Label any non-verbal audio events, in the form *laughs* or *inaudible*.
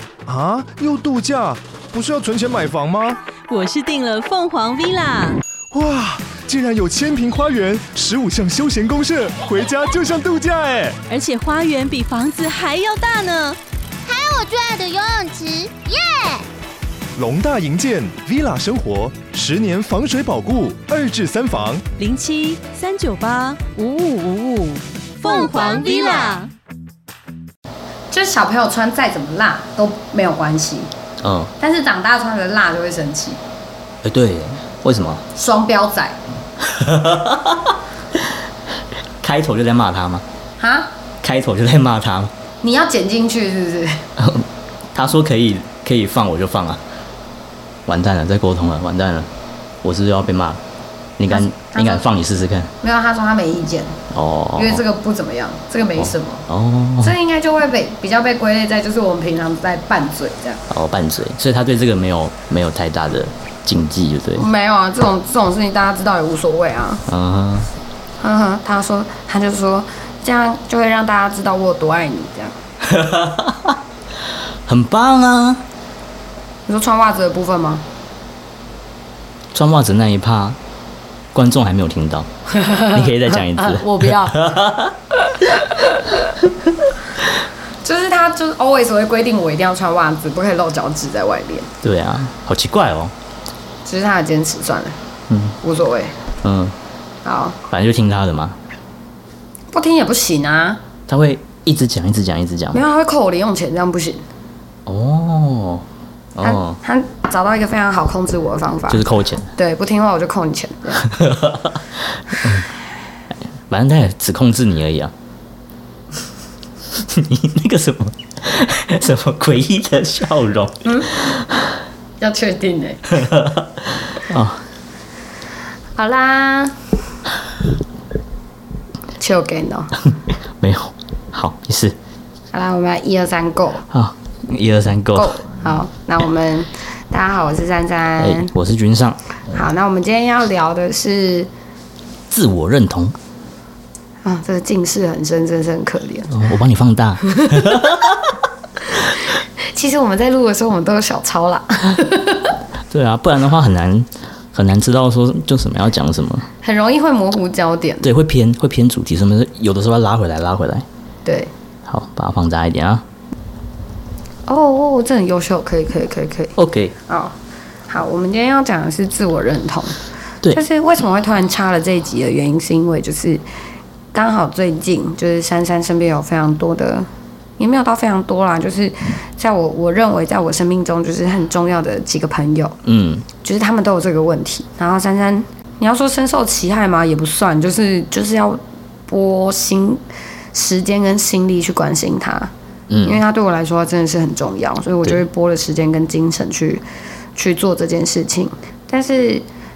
啊，又度假，不是要存钱买房吗？我是订了凤凰 villa。哇，竟然有千平花园、十五项休闲公社，回家就像度假哎！而且花园比房子还要大呢。还有我最爱的游泳池，耶、龙大营建 villa 生活，十年防水保固，二至三房。零七三九八五五五五，凤凰 villa。就是小朋友穿再怎么辣都没有关系，嗯，但是长大穿的辣就会生气，哎，对耶，为什么？双标仔开头就在骂他吗？哈，开头就在骂他吗？你要剪进去是不是？他说可以，可以放我就放啊。完蛋了，再沟通了，完蛋了，我是不是要被骂了。你敢，他你敢放你试试看？没有，他说他没意见，哦，因为这个不怎么样，这个没什么，哦这个应该就会被比较被归类在就是我们平常在拌嘴这样。哦拌嘴，所以他对这个没有没有太大的禁忌，就对了。没有啊，这种这种事情大家知道也无所谓啊。嗯嗯哼，他说他就说这样就会让大家知道我有多爱你这样。哼， *laughs* 很棒啊！你说穿袜子的部分吗？穿袜子那一趴，观众还没有 *laughs* 听到，你可以再讲一次。我不要。就是他，就是 always 会规定我一定要穿袜子，不可以露脚趾在外面。对啊，好奇怪哦。只是他的坚持算了，嗯无所谓。嗯，好，反正就听他的嘛，不听也不行啊，他会一直讲，一直讲，一直讲没。有他会扣我零用钱，这样不行。哦他、哦，他找到一个非常好控制我的方法，就是扣钱。对，不听话我就扣你 *laughs* 钱。这样反正他也只控制你而已啊。 *laughs* 你那个什么 *laughs* 什么诡异的笑容， *laughs* 要确定哎、哦好啦，就给你哦。没有。好，没事。好啦，我们来一二三 go 好，一二三 go ，Go。。好，那我们大家好，我是珊珊。哎，我是君上，好，那我们今天要聊的是自我认同，啊，这个近视很深，真是很可怜。哦我帮你放大。其实我们在录的时候，我们都有小抄啦， *laughs* 对啊，不然的话很难很难知道说就什么要讲什么，很容易会模糊焦点。对，会偏会偏主题，什么有的时候要拉回来拉回来。对，好，把它放大一点啊。哦哦，这很优秀，可以，可以，可以，可以。 OK，哦，好，我们今天要讲的是自我认同。对就是为什么会突然插了这一集的原因，是因为就是刚好最近就是珊珊身边有非常多的，也没有到非常多啦，就是在我我认为在我生命中就是很重要的几个朋友，嗯，就是他们都有这个问题。然后珊珊，你要说深受其害吗？也不算，就是就是要拨心、时间跟心力去关心他，嗯因为他对我来说真的是很重要，所以我就会拨了时间跟精神去去做这件事情。但是